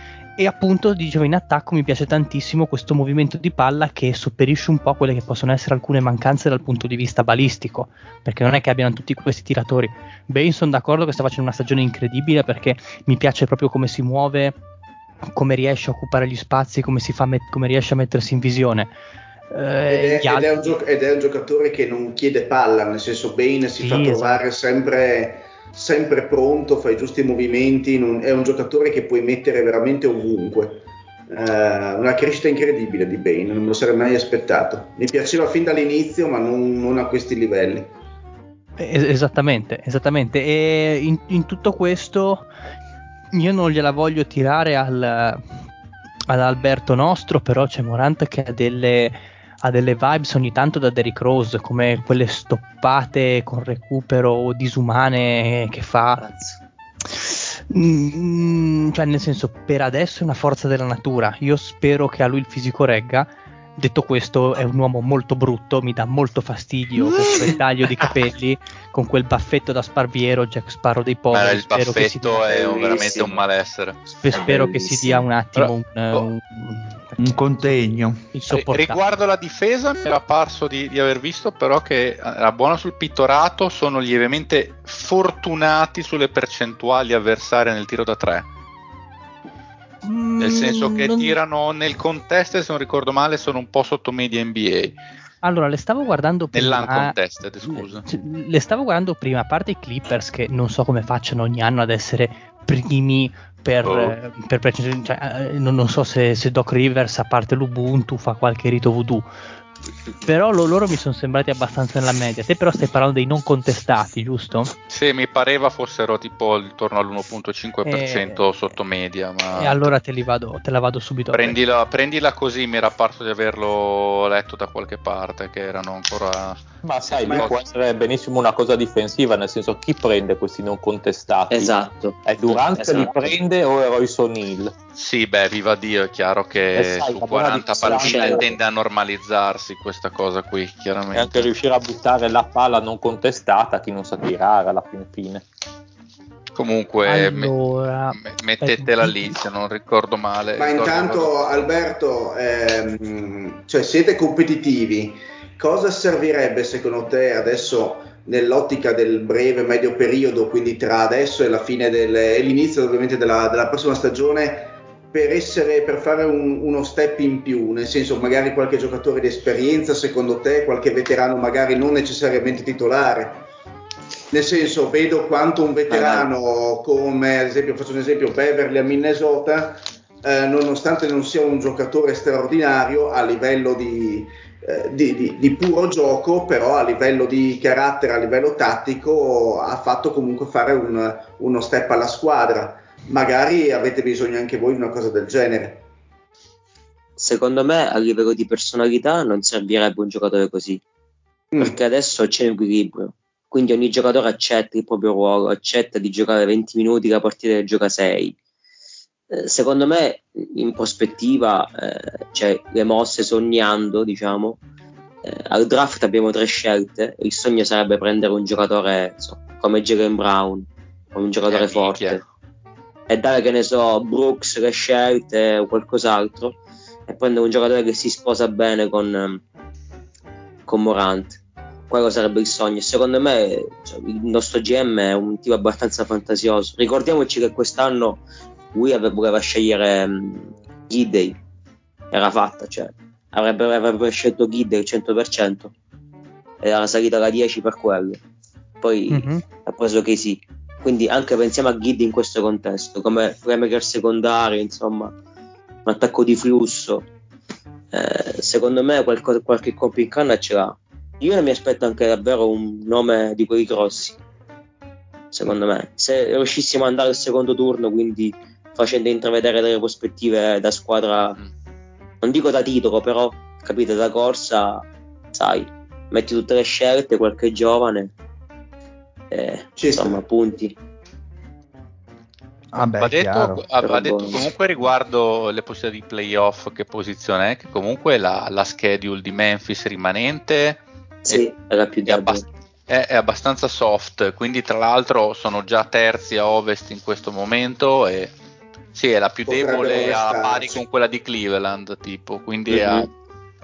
e appunto, dicevo, in attacco mi piace tantissimo questo movimento di palla che sopperisce un po' quelle che possono essere alcune mancanze dal punto di vista balistico, perché non è che abbiano tutti questi tiratori. Bane sono d'accordo che sta facendo una stagione incredibile perché mi piace proprio come si muove, come riesce a occupare gli spazi, come, met- come riesce a mettersi in visione. Eh, ed, è, ed, è gioc- ed, è, un giocatore che non chiede palla, nel senso Bane si sì, fa trovare esatto. sempre sempre pronto, fa i giusti movimenti, non, è un giocatore che puoi mettere veramente ovunque. Uh, una crescita incredibile di Bane, non me lo sarei mai aspettato. Mi piaceva fin dall'inizio, ma non, non a questi livelli. esattamente, esattamente. E in, in, tutto questo io non gliela voglio tirare al, ad Alberto nostro, però c'è Morant che ha delle ha delle vibes ogni tanto da Derrick Rose, come quelle stoppate con recupero disumane che fa. Mm, cioè, nel senso, per adesso è una forza della natura. Io spero che a lui il fisico regga. Detto questo, è un uomo molto brutto, mi dà molto fastidio con quel taglio di capelli, con quel baffetto da sparviero, Jack Sparrow dei poveri. il baffetto è un, veramente un malessere. spero che si dia un attimo un, un, un contegno. Riguardo la difesa, mi era parso di, di, aver visto però che era buona sul pittorato, sono lievemente fortunati sulle percentuali avversarie nel tiro da tre. Mm, nel senso che non... tirano nel contest, se non ricordo male, sono un po' sotto media NBA. Allora, le stavo guardando prima. Nell'uncontested, scusa. Le stavo guardando prima, a parte i Clippers che non so come facciano ogni anno ad essere primi per, oh. per, cioè, eh, non, non, so se, se, Doc Rivers, a parte l'Ubuntu, fa qualche rito voodoo. Però lo, loro mi sono sembrati abbastanza nella media. Te però stai parlando dei non contestati, giusto? Sì, mi pareva fossero tipo intorno all'1.5% e... sotto media. Ma... E allora te, vado, te la vado subito. Prendila, prendila, così, mi era parso di averlo letto da qualche parte, che erano ancora... Ma sai, ma può essere benissimo una cosa difensiva, nel senso chi prende questi non contestati? Esatto. È Durant esatto. li prende o Royce O'Neill? Sì, beh, viva Dio, è chiaro che sai, su 40 partite tende a normalizzarsi questa cosa qui, chiaramente. E anche riuscire a buttare la palla non contestata, chi non sa tirare alla fine fine. Comunque allora, me, mettetela eh, lì se non ricordo male. Ma intanto Alberto, ehm, cioè siete competitivi, cosa servirebbe secondo te adesso nell'ottica del breve medio periodo, quindi tra adesso e la fine del, e l'inizio ovviamente della, della prossima stagione, per, essere, per fare un, uno step in più, nel senso magari qualche giocatore di esperienza secondo te, qualche veterano magari non necessariamente titolare. Nel senso, vedo quanto un veterano come, ad esempio, faccio un esempio, Beverly a Minnesota, eh, nonostante non sia un giocatore straordinario a livello di, eh, di, di, di, puro gioco, però a livello di carattere, a livello tattico, ha fatto comunque fare un, uno step alla squadra magari avete bisogno anche voi di una cosa del genere. Secondo me a livello di personalità non servirebbe un giocatore così, mm. perché adesso c'è un equilibrio, quindi ogni giocatore accetta il proprio ruolo, accetta di giocare 20 minuti la partita e gioca 6. Eh, secondo me in prospettiva, eh, cioè le mosse sognando, diciamo, eh, al draft abbiamo tre scelte, il sogno sarebbe prendere un giocatore so, come Jalen Brown, un giocatore eh, forte. Minchia e dare che ne so Brooks le scelte o qualcos'altro. E prendere un giocatore che si sposa bene con, con Morant. Quello sarebbe il sogno. Secondo me cioè, il nostro GM è un tipo abbastanza fantasioso. Ricordiamoci che quest'anno lui voleva scegliere um, Gidey era fatta cioè avrebbe, avrebbe scelto Gidey al 100% era salita da 10 per quello. Poi mm-hmm. ha preso Casey quindi anche pensiamo a Giddy in questo contesto, come playmaker secondario, insomma, un attacco di flusso. Eh, secondo me qualcosa, qualche colpo in canna ce l'ha. Io non mi aspetto anche davvero un nome di quelli grossi. Secondo me, se riuscissimo ad andare al secondo turno, quindi facendo intravedere delle prospettive da squadra, Mm. non dico da titolo, però capite, da corsa, sai, metti tutte le scelte, qualche giovane, eh, insomma, punti. Vabbè, va detto, ha- va detto buono. comunque riguardo le possibilità di playoff che posizione è che comunque la, la schedule di Memphis rimanente Sì, era più è, abbast- è- è abbastanza soft quindi tra l'altro sono già terzi a ovest in questo momento e sì è la più Potrebbero debole a pari con quella di Cleveland tipo quindi Mhm. è- di di